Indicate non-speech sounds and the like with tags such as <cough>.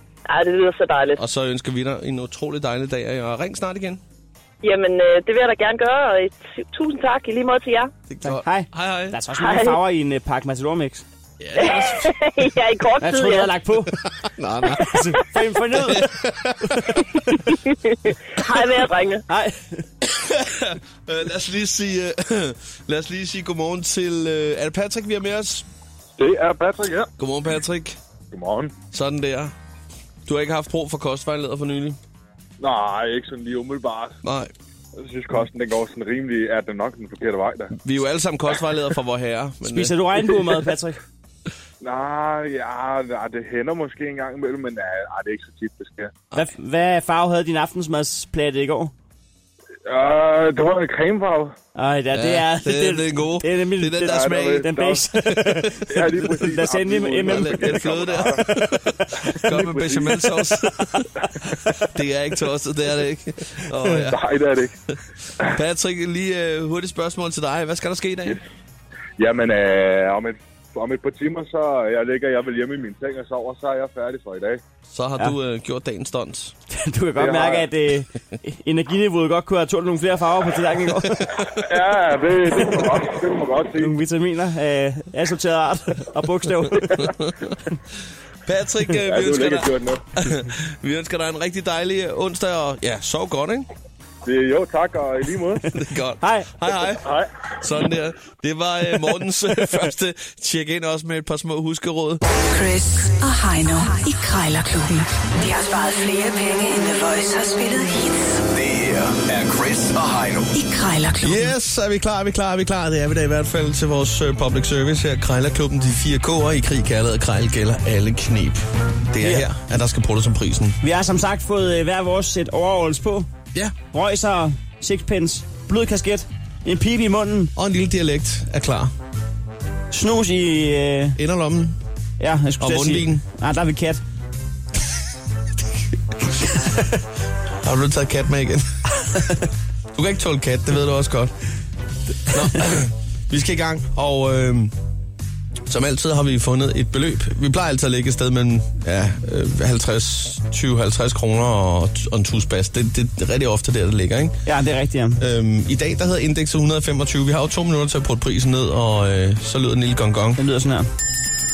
Ej, det lyder så dejligt. Og så ønsker vi dig en utrolig dejlig dag, og ring snart igen. Jamen, øh, det vil jeg da gerne gøre, og et, tusind tak i lige måde <laughs> til jer. Det Tak. godt. Hej. Hej, hej. Der er så også mange Hej. farver i en øh, pakke Matador Mix. Ja, det er også- ja, i kort Jeg tid, troede, jeg ja. havde lagt <laughs> på. nej, nej. Find for ned. Hej med jer, drengene. Nej. Øh, lad os lige sige, øh, <clears throat> lad os lige sige godmorgen til... Øh, er det Patrick, vi har med os? Det er Patrick, ja. Godmorgen, Patrick. Godmorgen. Sådan der. Du har ikke haft brug for kostvejleder for nylig? Nej, ikke sådan lige umiddelbart. Nej. Jeg synes kosten, den går sådan rimelig, er den nok den forkerte vej der. Vi er jo alle sammen kostvejledere for vor herre. Men, øh, Spiser du regnbuemad, <laughs> Patrick? Nej, ja, nej, det hænder måske en gang imellem, men nej, nej, det er ikke så tit, det sker. Hvad, hvad farve havde din aftensmadsplade i går? Øh, det var en cremefarve. Ej, da, det er... det er- det er den gode. Det er, nemlig, Det er den, der er smag i. Den beige. Ja, lige præcis. Lad os endelig Absolut. M&M. øh, lidt, lidt fløde der. Kom med <laughs> bechamelsauce. det er ikke tosset, det er det ikke. Og, ja. <laughs> Nej, det er det ikke. Patrick, lige øh, hurtigt spørgsmål til dig. Hvad skal der ske i dag? Jamen, øh, om, et, om et par timer, så jeg ligger jeg vel hjemme i min seng og sover, så er jeg færdig for i dag. Så har Ja. du øh, gjort dagens stunts. <laughs> Du kan godt Det har mærke, at øh, energiniveauet godt kunne have tålt nogle flere farver på tallerkenen <laughs> i går. Ja, det, det må man godt, det må man godt sige. Nogle vitaminer af øh, assorteret art og bogstav. <laughs> Patrick, Ja, øh, vi, det er ønsker lækkert dig, gjort nu. <laughs> vi ønsker dig en rigtig dejlig øh, onsdag, og ja, sov godt, ikke? <laughs> Det er jo tak, og i lige måde. Det er godt. Hej. Hej, hej. Hej. Sådan der. Det var øh, Mortens øh, <laughs> første check-in, også med et par små huskeråd. Chris og Heino i Krejlerklubben. De har sparet flere penge, end The Voice har spillet hits Det her er Chris og Heino. i Krejlerklubben. Yes, er vi klar, er vi klar, er vi klar. Det er vi da i hvert fald til vores øh, public service her. Krejlerklubben, de fire K'er i krig, kærlighed og krejl gælder alle knep. Det er her, at der skal bruges som prisen. Vi har som sagt fået øh, hver vores sæt overholds på. Ja, Røjser, sixpence, blød kasket, en pibe i munden, og en lille dialekt er klar. snus i... Øh, Inderlommen. ja, jeg skulle Og til at sige- mundvin. Nej, der er vi kat. Har du taget kat med igen? du kan ikke tåle kat, det ved du også godt. Nå, vi skal i gang, og øh, som altid har vi fundet et beløb. Vi plejer altid at lægge et sted mellem ja, øh, 50, 20-50 kroner og, og en tusbas. Det, det er rigtig ofte der, det ligger, ikke? Ja, det er rigtigt, ja. Øhm, I dag der hedder indekset 125. Vi har jo to minutter til at putte prisen ned, og øh, så lyder den lille gong gong. Den lyder sådan her.